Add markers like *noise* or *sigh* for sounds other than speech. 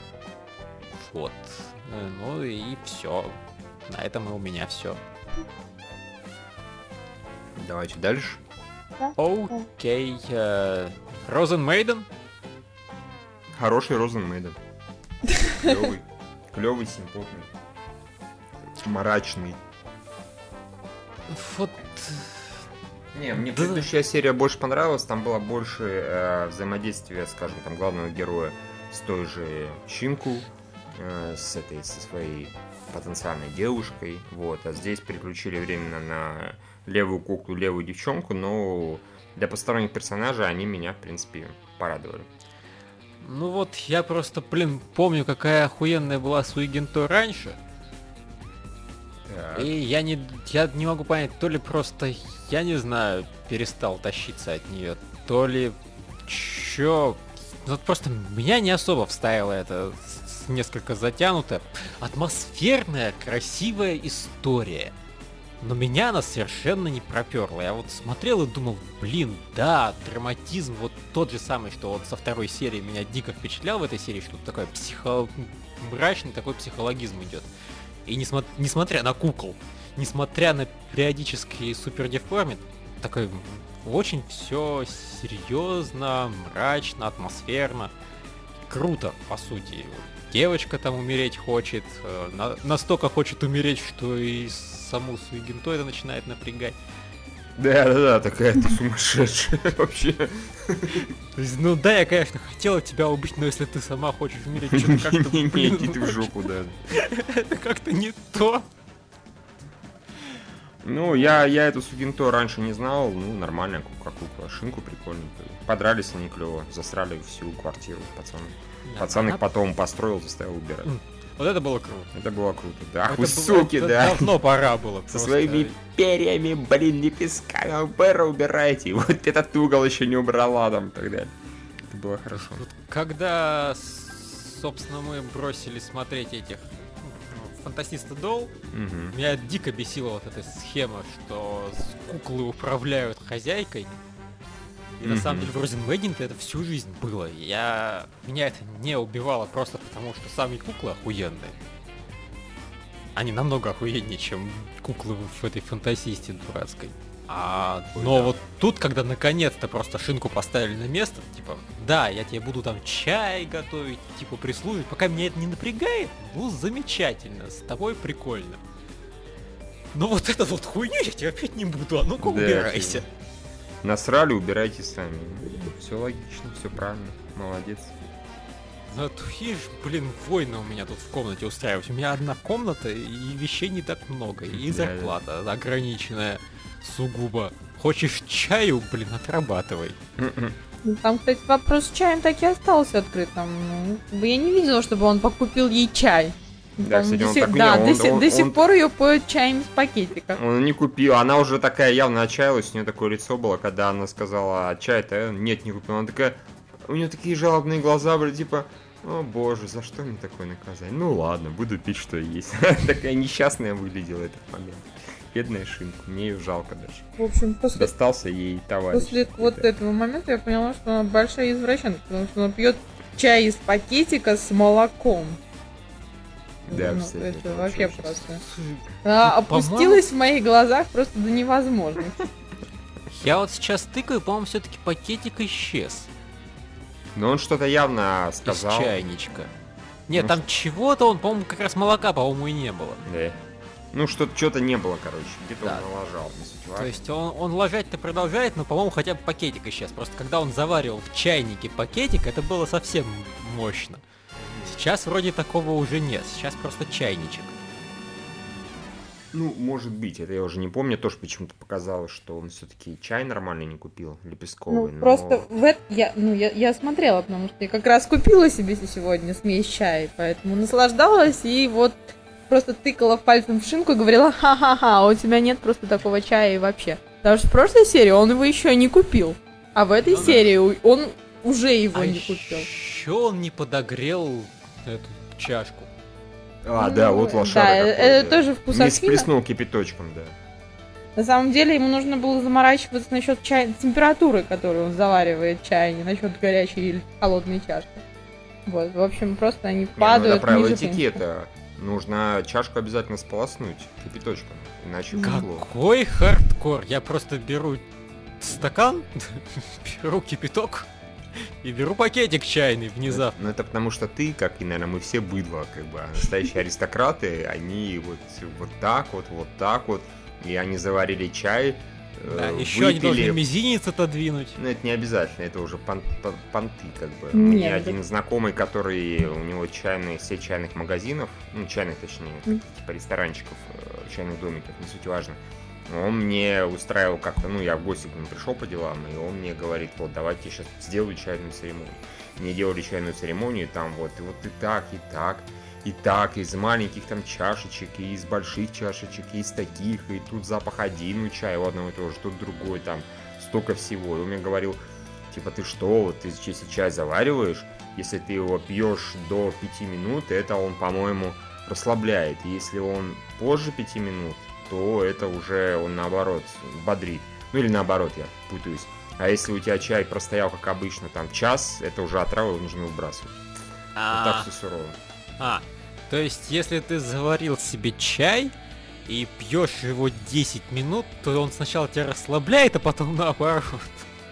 Вот. Э, Ну и все. На этом и у меня все. Давайте дальше. Окей. Розен Мейден? Хороший Розенмейден. Клевый. Клевый, симпотный. Мрачный. Вот... Не, мне Да. предыдущая серия больше понравилась, там было больше э, взаимодействия, скажем, там главного героя с той же Щинку, э, с этой, со своей потенциальной девушкой, вот, а здесь переключили временно на левую куклу, левую девчонку, но для посторонних персонажей они меня, в принципе, порадовали. Ну вот, я просто, блин, помню, какая охуенная была Суигенто раньше. И я не, я не могу понять, то ли просто, я не знаю, перестал тащиться от нее, то ли чё. Ну, Вот просто меня не особо вставило это несколько затянуто. Атмосферная, красивая история. Но меня она совершенно не проперла. Я вот смотрел и думал, блин, да, драматизм вот тот же самый, что вот со второй серии меня дико впечатлял в этой серии, что тут такой психо... мрачный такой психологизм идет. И несмо- несмотря на кукол, несмотря на периодические супер деформит, такой очень все серьезно, мрачно, атмосферно. Круто, по сути. Девочка там умереть хочет, э, на- настолько хочет умереть, что и саму Суигенто это начинает напрягать. Да-да-да, такая ты сумасшедшая *laughs* вообще. Ну да, я, конечно, хотела тебя убить, но если ты сама хочешь умереть, что-то как-то, Не, иди ты в жопу, да. это как-то не то. Ну, я, я эту Сугинто раньше не знал, ну, нормальная кукла, кукла, шинку прикольненькую. Подрались они клево, засрали всю квартиру, пацаны. Пацан их Она- потом построил, заставил убирать. Вот это было круто. Это было круто, да. Ах вы суки, это да. Давно пора было. Со просто. своими перьями, блин, лепестками пера убирайте. *laughs* Вот этот угол еще не убрала там далее. Это было хорошо. Вот когда, собственно, мы бросили смотреть этих ну, Фантастиста Дол, Мгм. меня дико бесила вот эта схема, что куклы управляют хозяйкой. И на самом деле в Розенвейдинге это всю жизнь было. Я... Меня это не убивало просто потому, что сами куклы охуенные. Они намного охуеннее, чем куклы в этой фантасисте дурацкой. А, Ой, но да. вот тут, когда наконец-то просто шинку поставили на место, типа, да, я тебе буду там чай готовить, типа прислуживать, пока меня это не напрягает, ну замечательно, с тобой прикольно. Но вот эту вот хуйню я тебе опять не буду, а ну-ка Да, убирайся. типа. Насрали, убирайте сами. Все логично, все правильно. Молодец. Ну, ты видишь, блин, войны у меня тут в комнате устраивать. У меня одна комната, и вещей не так много, и *laughs* зарплата ограниченная сугубо. Хочешь чаю, блин, отрабатывай. Ну, Там, кстати, вопрос с чаем так и остался открытым. Ну, я не видела, чтобы он покупил ей чай. Да, кстати, до он сих- так- не, да, он- до, сих- он- до сих он- пор ее поют чаем из пакетика. Он не купил, она уже такая явно отчаялась, у нее такое лицо было, когда она сказала, а чай-то нет, не купил. Она такая, у нее такие жалобные глаза были, типа, о боже, за что мне такое наказание? Ну ладно, буду пить, что есть. *laughs* Такая несчастная выглядела этот момент. Бедная Шинка, мне ее жалко даже. В общем, после, Достался ей товарищ. после вот этого момента я поняла, что она большая извращенка, потому что она пьет чай из пакетика с молоком. Да, Ну, кстати, это это вообще очень просто. Она опустилась в моих глазах просто до невозможности. Я вот сейчас тыкаю, по-моему, все-таки пакетик исчез Но он что-то явно из сказал. чайничка. Нет, Ну, там чего-то он, по-моему, как раз молока, по-моему, и не было. Да. Ну, что-то что-то не было, короче. Где-то Да. он налажал. То есть он, он ложать-то продолжает, но, по-моему, хотя бы пакетик исчез. Просто когда он заваривал в чайнике пакетик, это было совсем мощно. Сейчас вроде такого уже нет, сейчас просто чайничек. Ну, может быть, это я уже не помню. Тоже почему-то показалось, что он все-таки чай нормальный не купил, Ну, лепестковый. но- просто в эт- я, ну, я, я смотрела, потому что я как раз купила себе сегодня смесь чая, поэтому наслаждалась и вот просто тыкала пальцем в шинку и говорила, ха-ха-ха, у тебя нет просто такого чая и вообще. Потому что в прошлой серии он его еще не купил, а в этой Ну да. серии у- он уже его а не купил. еще он не подогрел эту чашку. А, да, Ну, вот да, лошара какой, это да. тоже Не вкусовщина. сплеснул кипяточком, да. На самом деле ему нужно было заморачиваться насчет чай... температуры, которую он заваривает чай, не насчет горячей или холодной чашки. Вот, в общем, просто они Не, ну, падают это правило этикета. Нужно чашку обязательно сполоснуть кипяточком, иначе. Какой хардкор! Я просто беру стакан, *laughs* беру кипяток и беру пакетик чайный внезапно. Ну это потому что ты, как и, наверное, мы все быдло, как бы, а настоящие аристократы, они вот, вот так вот, вот так вот, и они заварили чай, э, Да, еще они должны мизинец отодвинуть. Ну, это не обязательно, это уже пон- пон- понты, как бы. Нет, Мне это- один знакомый, который, у него чайные, сеть чайных магазинов, ну, чайных, точнее, Мгм. типа ресторанчиков, э, чайных домиков, не суть важно. Он мне устраивал как-то, ну, я в гости к нему пришел по делам, и он мне говорит, вот, давайте я сейчас сделаю чайную церемонию. Мне делали чайную церемонию, там вот, и вот и так, и так, и так, из маленьких там чашечек, и из больших чашечек, и из таких, и тут запах один у чая, у одного и того же, тут другой, там, столько всего. И он мне говорил, типа, ты что, вот ты если чай завариваешь, если ты его пьешь до 5 минут, это он, по-моему, расслабляет. И если он позже 5 минут, то это уже он наоборот бодрит. Ну или наоборот, я путаюсь. А если у тебя чай простоял, как обычно, там час, это уже отрава, его нужно выбрасывать. Вот так А, все сурово. а, то есть, если ты заварил себе чай и пьешь его 10 минут, то он сначала тебя расслабляет, а потом *laughs* наоборот.